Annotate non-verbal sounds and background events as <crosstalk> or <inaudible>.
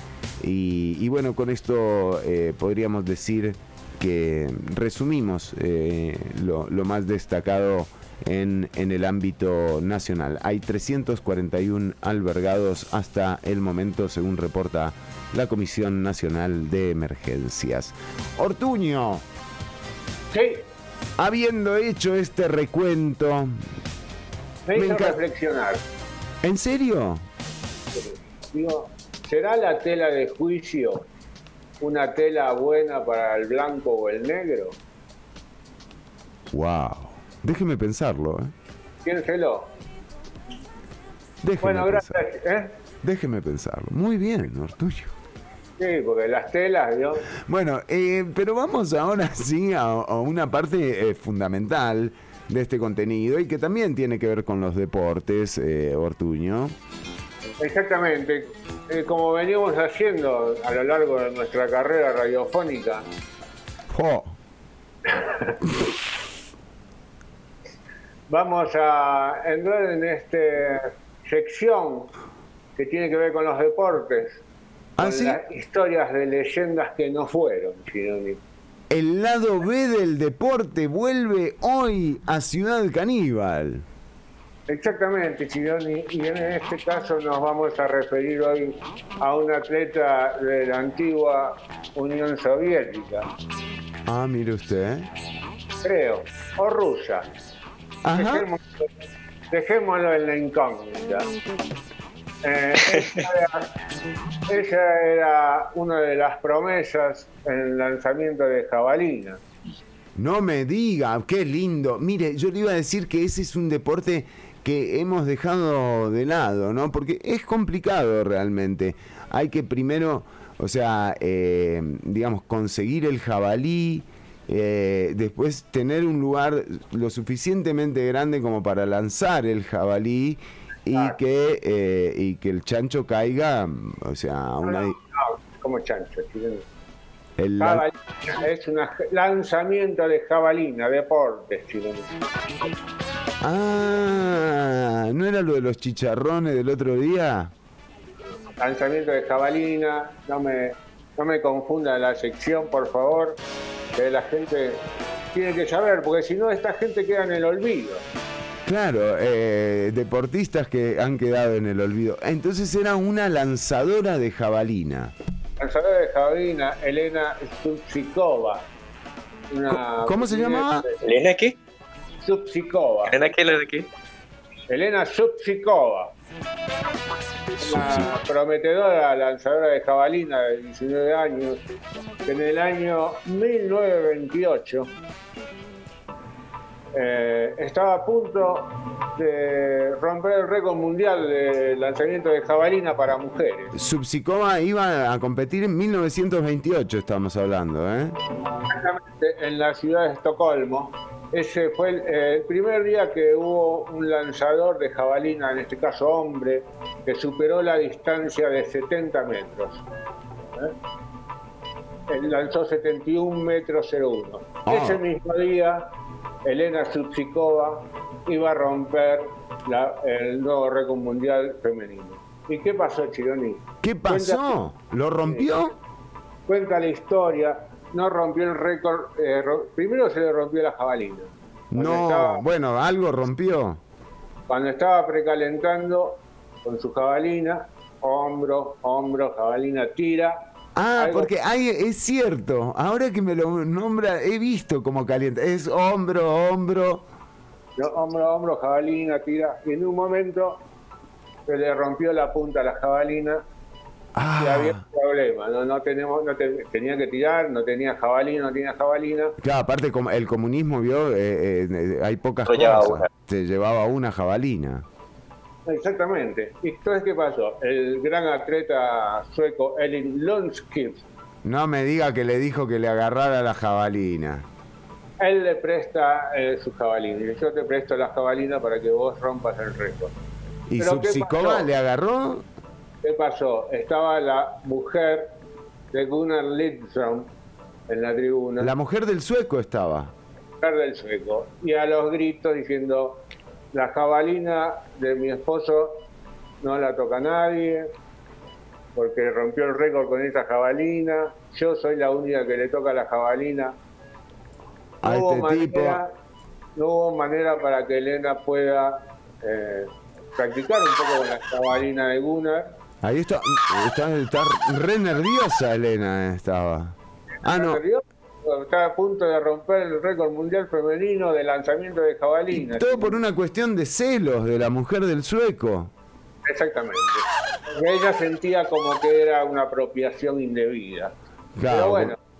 Y, y bueno, con esto eh, podríamos decir que resumimos eh, lo, lo más destacado en, en el ámbito nacional. Hay 341 albergados hasta el momento, según reporta la Comisión Nacional de Emergencias. Ortuño. Sí. habiendo hecho este recuento, Me hizo enca- reflexionar. ¿en serio? Digo, ¿será la tela de juicio una tela buena para el blanco o el negro? Wow. Déjeme pensarlo, ¿eh? Piénselo. Déjeme Bueno, gracias. ¿eh? Déjeme pensarlo. Muy bien, Ortuño. Sí, porque las telas, ¿no? Bueno, eh, pero vamos ahora <laughs> sí a, a una parte eh, fundamental de este contenido y que también tiene que ver con los deportes, eh, Ortuño. Exactamente. Eh, como venimos haciendo a lo largo de nuestra carrera radiofónica, Jo. <laughs> vamos a entrar en esta sección que tiene que ver con los deportes, ¿Ah, con sí? las historias de leyendas que no fueron, Chironi. El lado B del deporte vuelve hoy a Ciudad Caníbal. Exactamente, Chironi, y en este caso nos vamos a referir hoy a un atleta de la antigua Unión Soviética, Ah, mire usted. creo, o rusa. Ajá. Dejémoslo, dejémoslo en la incógnita. Eh, esa, era, esa era una de las promesas en el lanzamiento de jabalina. No me diga, qué lindo. Mire, yo le iba a decir que ese es un deporte que hemos dejado de lado, ¿no? Porque es complicado realmente. Hay que primero, o sea, eh, digamos, conseguir el jabalí, eh, después tener un lugar lo suficientemente grande como para lanzar el jabalí y que eh, y que el chancho caiga, o sea, una, No, no, como chancho, el Jabalina es un lanzamiento de jabalina, deportes, Chironi. Ah, ¿no era lo de los chicharrones del otro día? lanzamiento de jabalina, no me, no me confunda la sección, por favor, que la gente tiene que saber, porque si no, esta gente queda en el olvido. Claro, eh, deportistas que han quedado en el olvido. Entonces era una lanzadora de jabalina. Lanzadora de jabalina, Elena Subsikova. Una- ¿Cómo se llamaba? ¿Elena qué? Subsikova. ¿Elena qué? ¿Elena qué? Elena Subsikova. Una prometedora lanzadora de jabalina de 19 años, que en el año 1928 eh, estaba a punto de romper el récord mundial de lanzamiento de jabalina para mujeres. Subsicoma iba a competir en 1928, estamos hablando, ¿eh? Exactamente, en la ciudad de Estocolmo. Ese fue el, eh, el primer día que hubo un lanzador de jabalina, en este caso hombre, que superó la distancia de 70 metros. ¿Eh? Él lanzó 71 metros 01. Ah. Ese mismo día, Elena Subsikova iba a romper la- el nuevo récord mundial femenino. ¿Y qué pasó, Chironi? ¿Qué pasó? ¿Lo rompió? Cuenta la historia, no rompió el récord. eh, ro- primero se le rompió la jabalina. No, estaba- bueno, algo rompió. Cuando estaba precalentando con su jabalina, hombro, hombro, jabalina, tira. Ah, Algo- porque hay, es cierto, ahora que me lo nombra, he visto cómo calienta. Es hombro, hombro. No, hombro, hombro, jabalina, tira. Y en un momento se le rompió la punta a la jabalina Ah. y había un problema. No, no tenemos, no te- tenía que tirar, no tenía jabalina, no tenía jabalina. Claro, aparte como el comunismo vio, eh, eh, hay pocas cosas. una. Se llevaba una jabalina. Exactamente. ¿Y entonces qué pasó? El gran atleta sueco Elin Lundskip, No me diga que le dijo que le agarrara la jabalina. él le presta eh, su jabalina. Yo te presto la jabalina para que vos rompas el récord. ¿Y ¿qué Subsicoma le agarró? ¿Qué pasó? Estaba la mujer de Gunnar Lidström en la tribuna, La mujer del sueco estaba. mujer del sueco, y a los gritos diciendo, la jabalina de mi esposo no la toca nadie, porque rompió el récord con esa jabalina, yo soy la única que le toca la jabalina. A no, hubo este tipo. manera, no hubo manera para que Elena pueda eh, practicar un poco con la jabalina de Gunnar. Ahí está, está, está re nerviosa Elena, eh, estaba. Ah, no. ¿Nerviosa? Está a punto de romper el récord mundial femenino de lanzamiento de jabalina. Todo por una cuestión de celos de la mujer del sueco. Exactamente. Ella sentía como que era una apropiación indebida. Claro, Pero bueno,